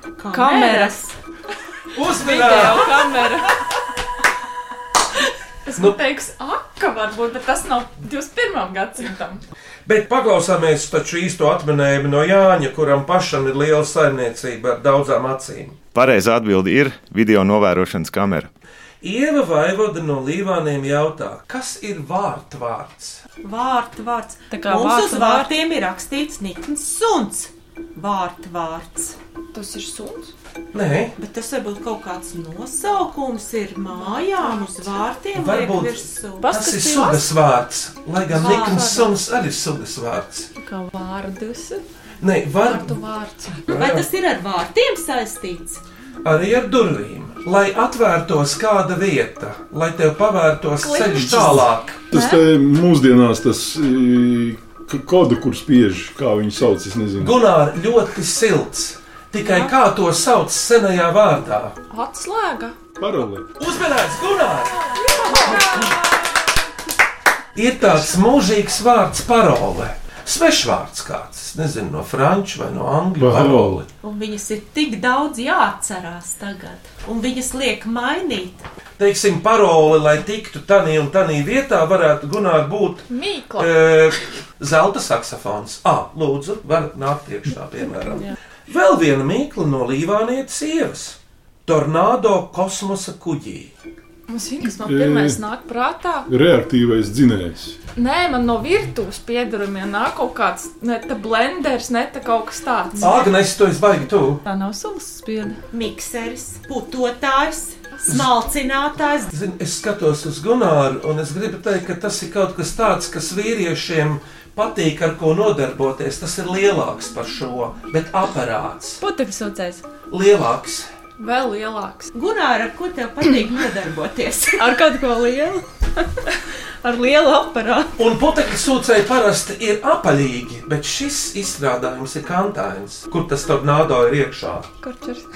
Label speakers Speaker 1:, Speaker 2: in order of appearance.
Speaker 1: Kameras.
Speaker 2: Uzmanīgi!
Speaker 1: kamera.
Speaker 3: Es
Speaker 2: Nu.
Speaker 3: nu, teiktu, akka varbūt, bet tas nav 21. gadsimtam.
Speaker 2: Bet paklausāmies taču īsto atminējumu no Jāņa, kuram pašam ir liela saimniecība ar daudzām acīm.
Speaker 4: Pareizā atbilde ir video novērošanas kamera.
Speaker 2: Ieva Vaivoda no Līvāniem jautā, kas ir vārtvārds?
Speaker 5: Vārtu vārds.
Speaker 1: Tā kā
Speaker 5: Mums
Speaker 1: vārtu
Speaker 5: uz
Speaker 1: vārds.
Speaker 5: vārtiem ir rakstīts nikns suns. Vārtu vārds.
Speaker 3: Tas ir suns.
Speaker 2: Nē,
Speaker 5: Bet tas varbūt kaut kāds nosaukums ir mājām uz vārtiem
Speaker 2: Varbūt.
Speaker 5: vai virsū.
Speaker 2: tas ir sugas vārds, lai gan Nikons Suns arī ir sugas vārds.
Speaker 1: Kā
Speaker 3: Vārdus.
Speaker 2: Nē, var,
Speaker 3: Vārdu vārds.
Speaker 5: Vai tas ir ar vārtiem saistīts?
Speaker 2: arī ar durvīm, lai atvērtos kāda vieta, lai tev pavērtos ceļš tālāk.
Speaker 6: Tas te mūsdienās tas i, k- kodu, kur spiež, kā viņi sauc, es nezinu.
Speaker 2: Gunār ļoti silts. Tikai kā to sauc senajā vārdā?
Speaker 3: Atslēga.
Speaker 6: Paralēli.
Speaker 2: Uzmanīgs, Gunār! Ir tāds mūžīgs vārds parole. Svešvārds kāds, es nezinu, no franču vai no angļu
Speaker 6: Parole.
Speaker 2: parole.
Speaker 5: Un viņas ir tik daudz jāatcerās tagad. Un viņas liek mainīt.
Speaker 2: Teiksim, parole, lai tiktu tādā un tādā vietā, varētu Gunār būt
Speaker 3: Mīkla.
Speaker 2: E, Zelta saksofons. Ah, lūdzu, var nākt iekšā, piemēram. Vēl viena mīkla no Līvānijas sievas. Tornado kosmosa kuģī.
Speaker 3: Mums ir kas man pirmais
Speaker 6: Ē.
Speaker 3: nāk prātā.
Speaker 6: Reaktīvais dzinējs.
Speaker 3: Nē, man no virtuves piedarumiem nāk kaut kāds ne tā blenders, ne tā kaut kas tāds.
Speaker 2: Agnēs, to es baigi tu.
Speaker 1: Tā nav sulas spieda.
Speaker 5: Mikseris, putotājs, smalcinātājs.
Speaker 2: Zini, es skatos uz Gunāru, un es gribu teikt, ka tas ir kaut kas tāds, kas vīriešiem patīk, ar ko nodarboties. Tas ir lielāks par šo, bet aparāts
Speaker 1: Putekļi saucējs.
Speaker 2: lielāks.
Speaker 3: Vēl lielāks.
Speaker 5: Gunār, ar ko tev patīk nodarboties?
Speaker 1: Ar kaut ko lielu. Ar lielu aparātu.
Speaker 2: Un putekļi sūcēji parasti ir apaļīgi, bet šis izstrādājums ir kantains, kur tas tornado ir iekšā.
Speaker 1: Korčers.